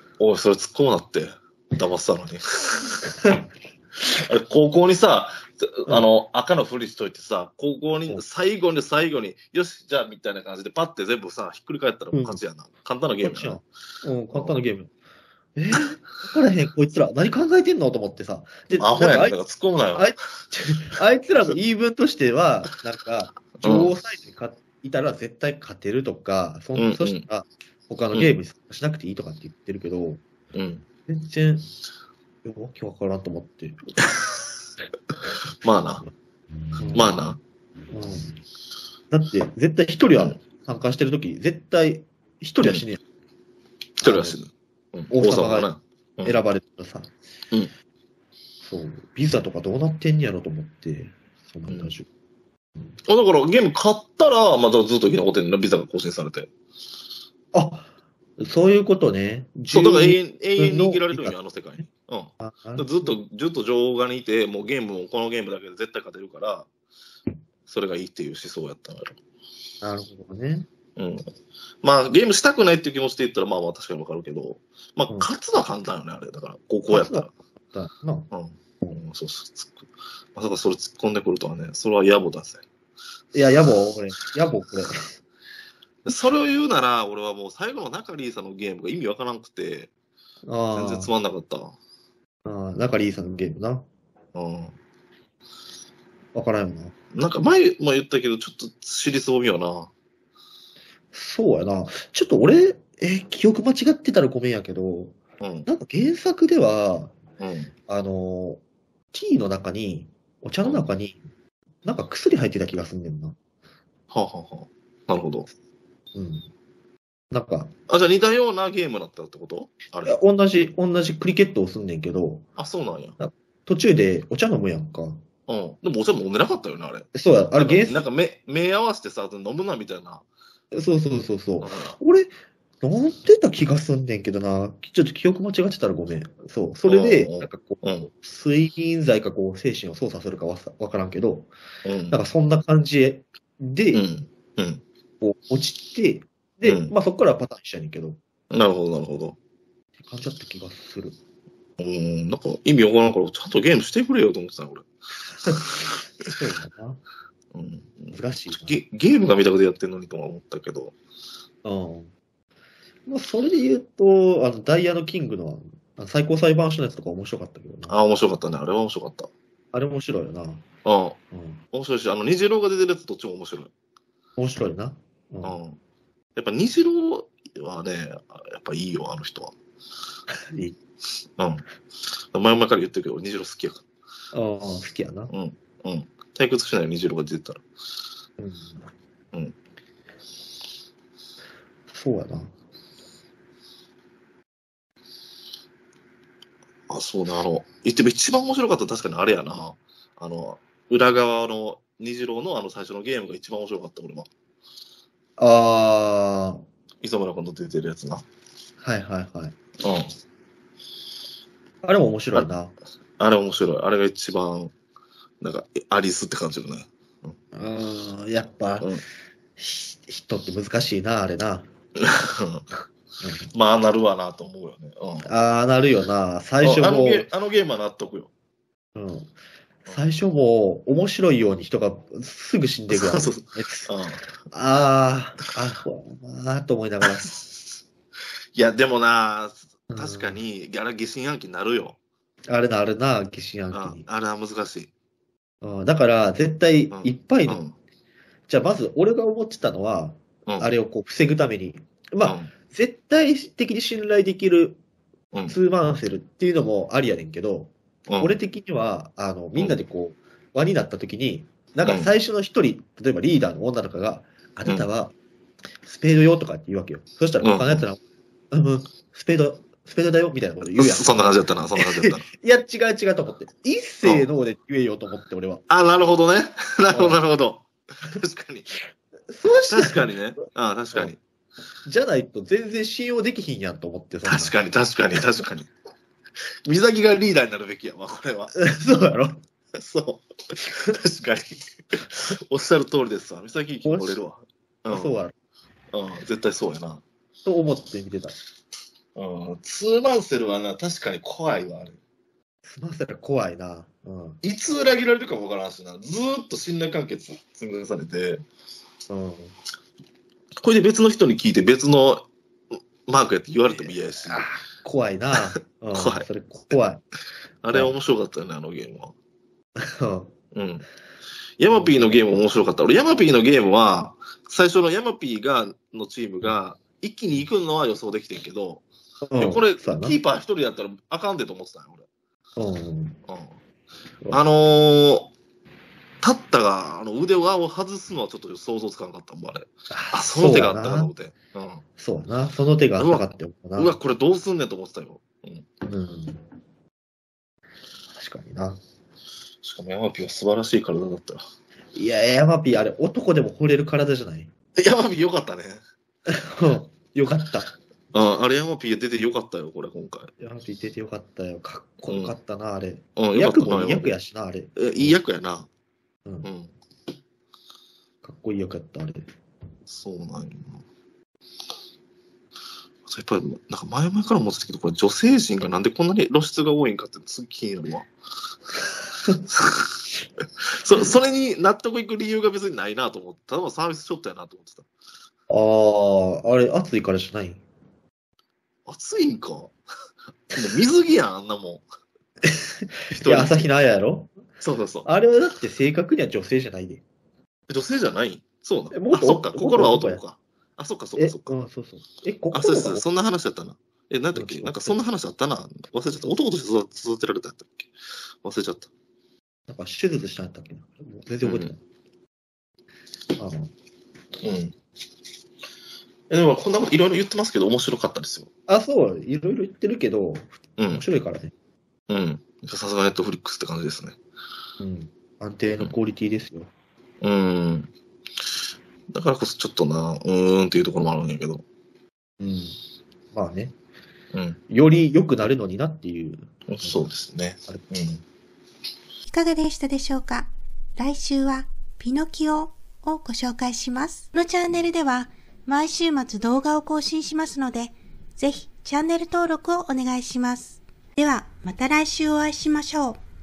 おい、それ突っ込むなって、騙したのに。 あれ、高校にさ、あの、赤のふりしといてさ、高校うに、ん最後に最後に、よし、じゃあ、みたいな感じで、パッて全部さ、ひっくり返ったらもう勝ちやな。簡単なゲームやな。うん、簡単なゲーム。えー、分からへん、こいつら、何考えてんのと思ってさ、で、アホやん、だなかんから突っ込むなよあ。いあいあいつらの言い分としては、なんか、女王サイズに勝いたら絶対勝てるとか、そ,、うんうんそしたら、他のゲームに参加しなくていいとかって言ってるけど、うん。全然、わけわからんと思って。まあな、まあな。うん。だって、絶対一人は参加してるとき、絶対一人は死ね一人は死ぬ。うん王様が王な。うえ、ん選ばれたらさ。うんそう。ビザとかどうなってんやろと思って、そんな話。あだから、ゲーム買ったら、またずっと生き残ってんの、ビザが更新されて。あそういうことね。そう、だから永12遠、永遠に生きられるんよ、あの世界に。うん。ああずっと、ずっと女王がにいて、もうゲームもこのゲームだけで絶対勝てるから、それがいいっていう思想やったのよ。なるほどね。うん。まあ、ゲームしたくないっていう気持ちで言ったら、まあまあ確かにわかるけど、まあうん、勝つのは簡単よね、あれ。だから、高校やったら。だな。うん。うん、そうそう。突っ込むまさかそれ突っ込んでくるとはね、それは野暮だぜ。いや、野暮、これ。野暮、これ。それを言うなら、俺はもう最後の中リーさんのゲームが意味わからなくて、全あ然つまんなかったわ。あ。ああ、中里さんのゲームな。うん。わからんよな。なんか前も言ったけど、ちょっと尻すぼみよな。そうやな。ちょっと俺、えー記憶間違ってたらごめんやけど、うん。なんか原作では、うん。あのー、ティーの中に、お茶の中に、なんか薬入ってた気がすんねんな。はあ、はあはあ、なるほど。うん。なんか、あ、じゃあ似たようなゲームだったってことあいやれ。同じ、同じクリケットをすんねんけど、あ、そうなんや。途中でお茶飲むやんか。うん。でもお茶飲んでなかったよね、あれ。そうや、あれ原なんか目、目合わせてさ、飲むなみたいな。作、そうそうそうそううん。俺、飲んでた気がすんねんけどな。ちょっと記憶間違ってたらごめん。そう。それでうんう、んなんかこう、うん。睡眠剤かこう、精神を操作するかわさわからんけど、うんなんかそんな感じで、うん。うん。こう落ちて、で、うんまあそこからパターンしちゃうねんけど、ってなるほど、なるほど。感じだった気がする。うん。なんか意味わからんから、ちゃんとゲームしてくれよと思ってたよ、俺。そうだな。うん。難しいゲゲームが見たくてやってんのにとは思ったけど。な。うん。まあそれで言うと、あの、ダイヤのキングのあの最高裁判所のやつとか面白かったけどな。あ、面白かったね。あれは面白かった。あれ面白いよな。うん。うん。面白いし、あの、虹郎が出てるやつどっちも面白い。面白いな。う。うんん。やっぱ虹郎はね、やっぱいいよ、あの人は。いいうん。前々から言ってるけど、俺虹郎好きやから。ああ、好きやな。うん。退屈しないよ26が出てたら。うん。うんそうやな。あ、そうね、あの、言っても一番面白かったのは確かにあれやな。あの、裏側の虹郎のあの最初のゲームが一番面白かった、俺は。あ磯村君と出てるやつな。うん。ー、はいはいはい。あれも面白いな。あれ面白い。あれが一番、なんか、えアリスって感じるね。 うん、やっぱ、うんひ人って難しいな、あれな。まあ、ああなるわなと思うよね。うん。ああ、なるよな。最初あのもゲうー、あのゲームは納得よ。うん、最初もう面白いように人がすぐ死んでいくわ。そうそううん。いあーあ、そうやなーと思いながら。や、でもな、うん確か。に、あれ疑心暗鬼になるよ。あれな、あれな、疑心う暗鬼んに。あれは難しい。うん、だから、絶対うんいっぱいの、うん。じゃあまず俺が思ってたのは、うんあれをこう防ぐために、まあ、うん絶対的に信頼できるうんツーマンセルっていうのもありやねんけど、うん俺的には、あの、みんなでこう、輪になった時に、なんか最初の一人、例えばリーダーの女の子が、あなたは、スペードよとかって言うわけよ。そしたらうん他のやつら、うんうん、スペード、スペードだよみたいなこと言うや ん。そんな感じだったな、そんな感じだったいや、違う違うと思って。一世の方で言えよと思って、俺は。 な。あ、なるほどね。 なるほど、なるほど。確かに。そうしたら確かにね。あ確かに。じゃないと全然信用できひんやんと思って、そんな 確かに、確かに、確かに。水崎がリーダーになるべきやわ、これは。 そうやろ。 そう。確かに。おっしゃる通りですわ。美咲生き折れるわ。うん、そうやろ。うん、絶対そうやな。と思って見てた。うん、ツーマンセルはな、確かに怖いわ、あれ。すませら怖いな。うん。いつ裏切られるかもわからんしな、ずーっと信頼関係積み重ねて、うん。これで別の人に聞いて、別のマークやって言われても嫌やし、あー怖いな。う ん、怖いそれ怖い。あれは面白かったよね、あのゲームは。ううんん。ヤマピーのゲーム面白かった。俺、ヤマピーのゲームは、最初のヤマピーが、のチームが、一気に行くのは予想できてんけど、いやうんこれ、キそうやなーパー一人やったらあかんでと思ってたんよ、うん。俺。うん。あのー、タッタがあの腕輪を外すのはちょっと想像つかなかったもん、あれ。あ、その手があったかと思って。うそうやな。その手があったかって思うな。ん。うわ、これどうすんねんと思ってたよ。うん。うん。確かにな。しかもヤマピーは素晴らしい体だったよ。いや、ヤマピーあれ、男でも惚れる体じゃない ヤマピーよかったね。うんよかった。うん、あれヤマピーが出てよかったよ、これ今回。ヤマピー出てよかったよ。かっこよかったな、あれ。うん、よか役ったもな。いい役やしな、あれ。えいい役やな。うんうん。かっこいい役やった、あれ。そうなんやな。そうやっぱり、なんか前々から思ってたけど、これ女性陣がなんでこんなに露出が多いんかって、すごい気にな るわ。そそれに納得いく理由が別にないなと思って、ただのサービスショットやなと思ってた。ああ、あれ、暑いからじゃない。暑いんか。でも水着やん、あんな もん。一いや、朝人。比奈彩やろそうそうそあれはだって正確には女性じゃないで。う。女性じゃないそうなえの。もあ、っとそっか。もっと心は男男やか。あ、そっか、そっえ、うか、ん、そそっか。うそう。え、ここあ、そうです。そんな話だったな。え、なんだっけそうそうなんかそんな話だったな。忘れちゃった。男として育て育てられたやったっけ忘れちゃった。なんか手術したんだったっけな。もう全然覚えてない。あのうん。え、でもこんなこといろいろ言ってますけど、面白かったですよ。あ、そう、いろいろ言ってるけど、うん面。白いからね。うん。さすがネットフリックスって感じですね。うん。安定のクオリティですよ。うん。だからこそちょっとな、うーんっていうところもあるんやけど。うん。まあね、うん。より良くなるのになっていう。そうですね。あれうん。いかがでしたでしょうか来週はピノキオをご紹介します。このチャンネルでは毎週末動画を更新しますので、ぜひチャンネル登録をお願いします。ではまた来週お会いしましょう。